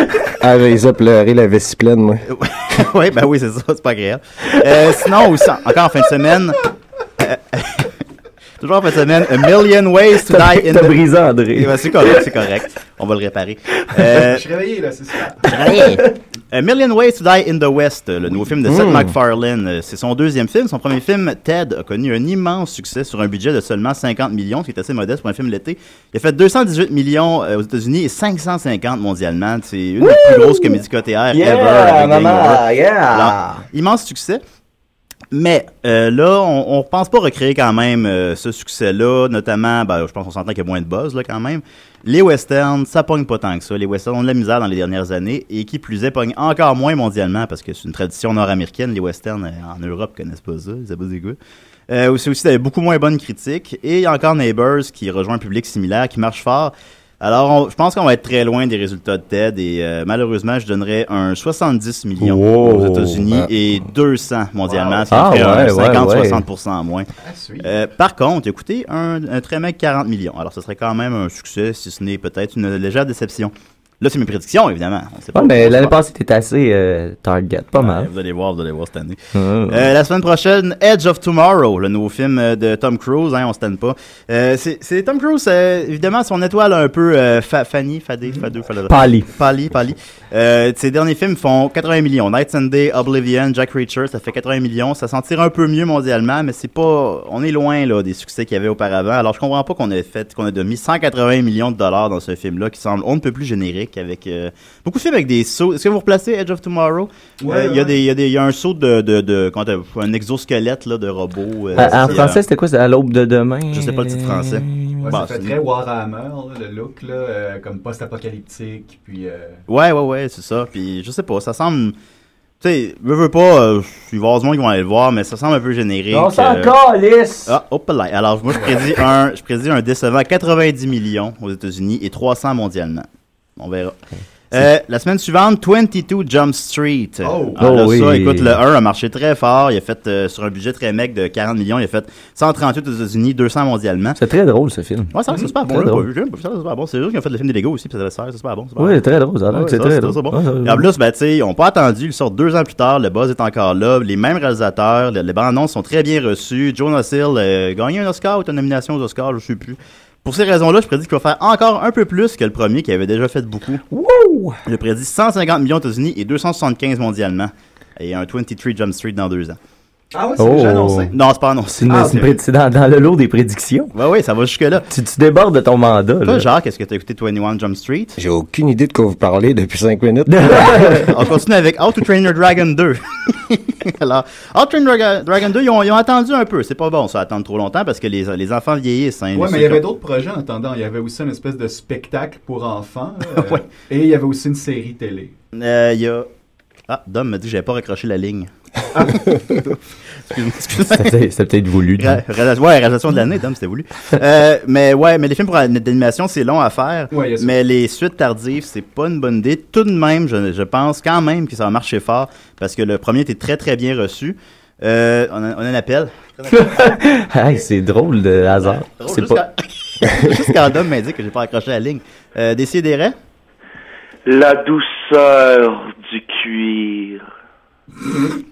ah, j'ai les a pleuré la vessie pleine, moi. oui, ben oui, c'est ça, c'est pas agréable. Euh, sinon, aussi, en- encore en fin de semaine. euh, toujours en fin de semaine, A Million Ways to Die in T'as the. brisé André. Eh ben, c'est correct, c'est correct. On va le réparer. Euh, Je suis réveillé, là, c'est ça. A Euh, Million Ways to Die in the West, euh, le nouveau film de Hmm. Seth MacFarlane. Euh, C'est son deuxième film. Son premier film, Ted, a connu un immense succès sur un budget de seulement 50 millions, ce qui est assez modeste pour un film l'été. Il a fait 218 millions euh, aux États-Unis et 550 mondialement. C'est une des plus grosses comédies côtières ever. Yeah, avec Danny Glover. maman, yeah. Alors, immense succès. Mais euh, là, on ne pense pas recréer quand même euh, ce succès-là, notamment, ben, je pense qu'on s'entend qu'il y a moins de buzz là, quand même. Les westerns, ça pogne pas tant que ça. Les westerns ont de la misère dans les dernières années et qui plus est, pognent encore moins mondialement parce que c'est une tradition nord-américaine. Les westerns euh, en Europe connaissent pas ça, ils pas des goûts. Euh, c'est aussi des beaucoup moins bonnes critiques. Et il y a encore Neighbors qui rejoint un public similaire, qui marche fort. Alors, on- je pense qu'on va être très loin des résultats de TED et euh, malheureusement, je donnerais un 70 millions aux États-Unis et 200 mondialement, ce qui Ah, ferait un ouais, ouais, 50-60% en moins. À suivre. Euh, par contre, écoutez, un, un très mec 40 millions. Alors, ce serait quand même un succès, si ce n'est peut-être une légère déception. Là, c'est mes prédictions, évidemment. On sait pas Ouais, mais On l'année sait pas. passée, t'étais assez euh, target, pas Ouais, mal. Vous allez voir, vous allez voir cette année. Hum. Euh, la semaine prochaine, Edge of Tomorrow, le nouveau film euh, de Tom Cruise, hein, on se tanne pas. Euh, c'est c'est Tom Cruise, euh, évidemment, son étoile un peu euh, fa- Fanny, Fadé, Fadeux, Fadeux. Pali. Pali, Pali. Euh, ses derniers films font 80 millions. Night Sunday, Oblivion, Jack Reacher, ça fait 80 millions. Ça s'en tire un peu mieux mondialement, mais c'est pas, on est loin là des succès qu'il y avait auparavant. Alors je comprends pas qu'on ait fait, qu'on ait mis 180 millions de dollars dans ce film-là, qui semble on ne peut plus générique avec euh, beaucoup de films avec des sauts. Est-ce que vous replacez Edge of Tomorrow Euh, Il Ouais, y a ouais. des, il y a des, il y a un saut de, de, de quand t'as un exosquelette là de robot. euh, Euh, en c'est, français, c'était quoi? C'était à l'aube de demain? Je sais pas le titre français. Ouais, Bah, ça fait c'est- très Warhammer, là, le look, là, euh, comme post-apocalyptique, puis... euh, Ouais, ouais, ouais, c'est ça. Puis je sais pas, ça semble. Tu sais, veux, veux pas, euh, il va y avoir du monde qui vont aller le voir, mais ça semble un peu générique. On s'en euh. calisse! Ah, hop là. Alors, moi, je prédis un, je prédis un décevant à 90 millions aux États-Unis et 300 mondialement. On verra. Euh, la semaine suivante, 22 Jump Street. Oh. Ah, là, Oh, oui. ça, écoute, le 1 a marché très fort. Il a fait, euh, sur un budget très maigre de 40 millions, il a fait 138 aux États-Unis, 200 mondialement. C'est très drôle, ce film. Ouais, ça, c'est super bon. Très j'ai drôle. pas vu, j'ai pas vu ça, C'est super bon. C'est juste qu'ils ont fait le film des Lego aussi, puis ça va se faire. C'est super bon. c'est super Oui, très drôle. ça a Ah l'air ouais, que C'est ça, très c'est drôle. ça, c'est bon. Ouais, ça, Et en plus, ben, tu sais, ils n'ont pas attendu. Ils sortent deux ans plus tard. Le buzz est encore là. Les mêmes réalisateurs. le- Les bandes annonces sont très bien reçues. Jonas Hill euh, a gagné un Oscar ou une nomination aux Oscars, je ne sais plus. Pour ces raisons-là, je prédis qu'il va faire encore un peu plus que le premier qui avait déjà fait beaucoup. Je prédis 150 millions aux États-Unis et 275 mondialement. Et un 23 Jump Street dans deux ans. Ah ouais, c'est Oh. déjà annoncé. Non, c'est pas annoncé. C'est une- Ah, c'est une ok. prédi- c'est dans, dans le lot des prédictions. Ouais, ouais, ça va jusque-là. Tu, tu débordes de ton mandat. Toi, Là. Jacques, est-ce que tu as écouté 21 Jump Street? J'ai aucune idée de quoi vous parlez depuis 5 minutes. On continue avec How to Train Your Dragon 2. Alors, How to Train Your Draga- Dragon 2, ils ont, ils ont attendu un peu. C'est pas bon, ça, attendre trop longtemps parce que les, les enfants vieillissent. hein. Ouais, Les- mais il y avait d'autres projets en attendant. Il y avait aussi une espèce de spectacle pour enfants. là, euh, Et il y avait aussi une série télé. Euh, il y a. Ah, Dom m'a dit que j'avais pas raccroché la ligne. Excuse-moi. excuse-moi. C'était c'était peut-être voulu. dis. Ra- réalisa- Ouais, réalisation de l'année, Dom, c'était voulu. Euh, mais ouais, mais les films pour la- d'animation, c'est long à faire. Ouais, il y a ça. mais les suites tardives, c'est pas une bonne idée. Tout de même, je, je pense quand même que ça va marcher fort parce que le premier était très très bien reçu. Euh, on, a, on a un appel. Hey, c'est drôle de hasard. C'est pas... Juste quand Dom m'a dit que j'ai pas accroché la ligne. Euh, Décidérez. La douceur du cuir.